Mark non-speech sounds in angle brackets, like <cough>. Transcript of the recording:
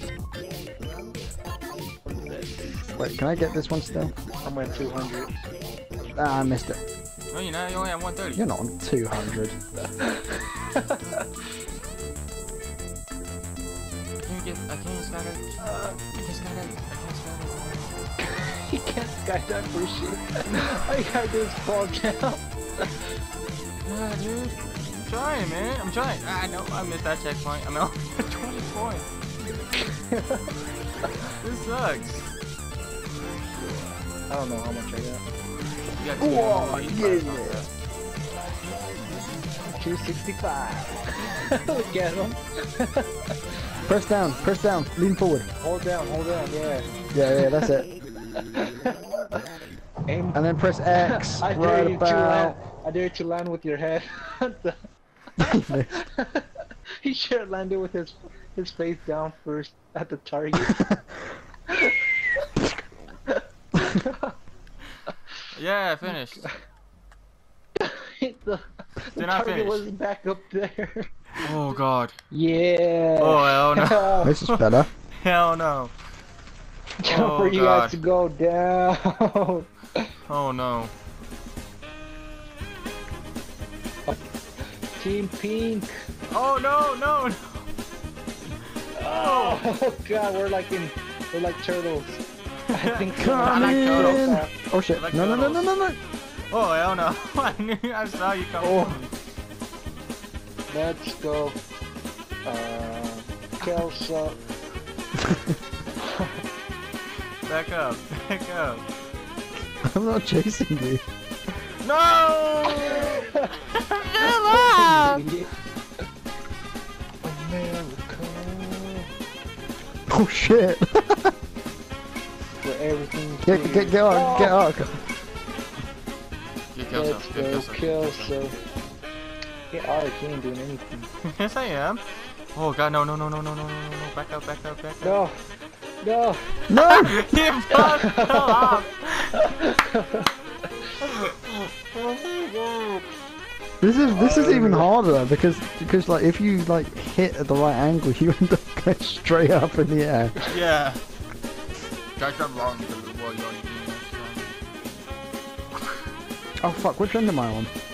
Wait, can I get this one still? I'm at 200. Ah, I missed it. No, you're not. You only have 130. You're not on 200. Can you get? I can't skydive. I can't skydive. I can't skydive. He can't skydive for shit. <laughs> All you gotta do is fall down. <laughs> Nah, dude. I'm trying, man. I'm trying. Ah, no, I missed that checkpoint. I'm at 20 points. this sucks. I don't know how much I got. You got Whoa, yeah. 265. <laughs> Look at him. <laughs> Press down, press down, lean forward. Hold down, hold down, yeah. Yeah, yeah, that's it. <laughs> Aim. And then press X, I dare right you to land. I dare you to land with your head. he should have landed with his his face down first at the target. <laughs> Yeah, I finished. the the Did not target finish. was back up there. Oh god. Yeah. Oh hell no. <laughs> this is better. hell no. Oh, for you God. guys to go down. Oh no. <laughs> Team Pink. Oh no, no, no. Oh god, we're like in, we're like turtles. I think Come like in! Oh shit! like No, no, no, no, no, no! Oh hell no. <laughs> I knew I saw you coming. Oh. Let's go. Uh, Kelsa. <laughs> Back up, back up. I'm not chasing you. No! <laughs> America, Oh shit! Where everything's Get, get, get on, get on. Get Let's go, get Kelso, get Kelso. Get out of here, ain't doing anything. <laughs> yes, I am. Oh god, no, no, no, no, no, no, no, no, no. Back up, back up, back up. No, no. No! you both fell off. This is this is even uh, harder because because like if you like hit at the right angle, <laughs> you end up going straight up in the air. Yeah. That's not wrong. Well, you Oh fuck! Which end am I on?